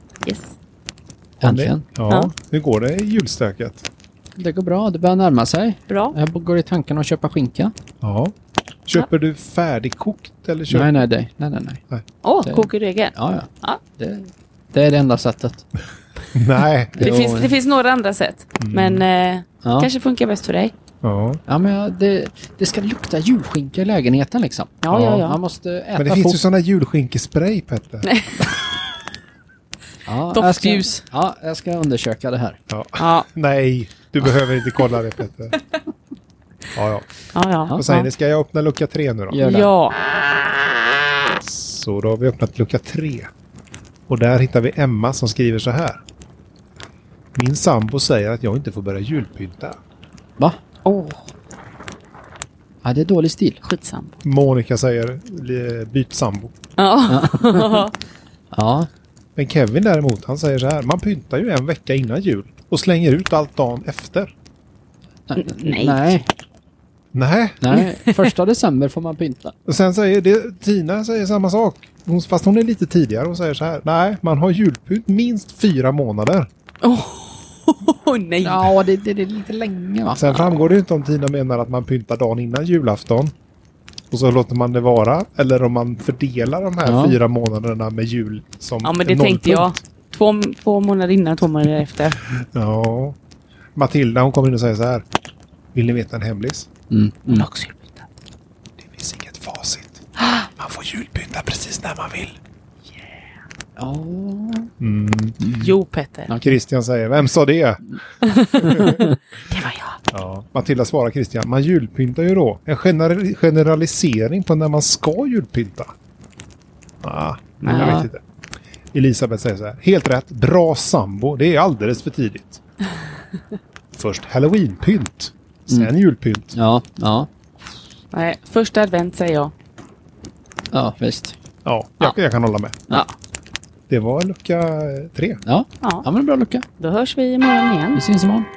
Yes. Äntligen. Ja, Ja. hur går det i julstöket? Det går bra. Det börjar närma sig. Bra. Jag går i tanken att köpa skinka. Ja. Köper du färdigkokt eller köper... Nej, nej, nej. nej, nej, nej. Åh, Det- kokar du egen? Ja, ja. Ja. Det, det är det enda sättet. nej. Det, Jo. finns, det finns några andra sätt. Men eh, Ja. kanske funkar bäst för dig. Ja. Ja, men jag- det, det ska lukta julskinka i lägenheten liksom. Ja, ja, Man ja. måste äta Men det finns fort. ju sådana julskinkespray Petter. Nej. ja, doftljus. Jag ska, ja, jag ska undersöka det här. Ja. Ja, nej, du behöver inte kolla det Petter. Ja, ja. ja, ja. Vad säger ni, ska jag öppna lucka tre nu då? Gör det. Ja, Så då har vi öppnat lucka 3. Och där hittar vi Emma som skriver så här. Min sambo säger att jag inte får börja julpynta. Va? åh, Ja, det är dålig stil. skitsam. Monica säger eh, byt sambo. Ja, Ja, Men Kevin däremot, han säger så här. Man pyntar ju en vecka innan jul och slänger ut allt dagen efter. nej. nej. Nej, Nej, första december får man pynta. och sen säger det, Tina säger samma sak. Hon, fast hon är lite tidigare och säger så här. Nej, man har julpynt minst fyra månader. Åh, nej. Ja, det, det, det är lite länge va? Sen framgår det ju inte om Tina menar att man pyntar dagen innan julafton. Och så låter man det vara. Eller om man fördelar de här Ja. fyra månaderna med jul som Ja, men det en tänkte jag. nollpunkt. Två, två månader innan, två månader efter. Ja. Matilda hon kommer in och säger så här. Vill ni veta en hemlis? Mm, mm. Också. Det finns inget facit. Man får julpynta precis när man vill. Ja. Jo, Petter. Christian säger, vem sa det? Det var jag. Ja. Matilda svarar Christian, man julpyntar ju då. En gener- generalisering på när man ska julpynta. Ah, nej, jag Ja. vet inte. Elisabeth säger så här, helt rätt, bra sambo, det är alldeles för tidigt. Först halloweenpynt, sen julpynt. Ja, ja, Nej, första advent säger jag. ja, visst. Ja, jag, jag kan hålla med. Ja. Det var lucka eh, tre, Ja, ja Mm. Ja, men bra lucka. då hörs vi imorgon igen. Vi syns imorgon.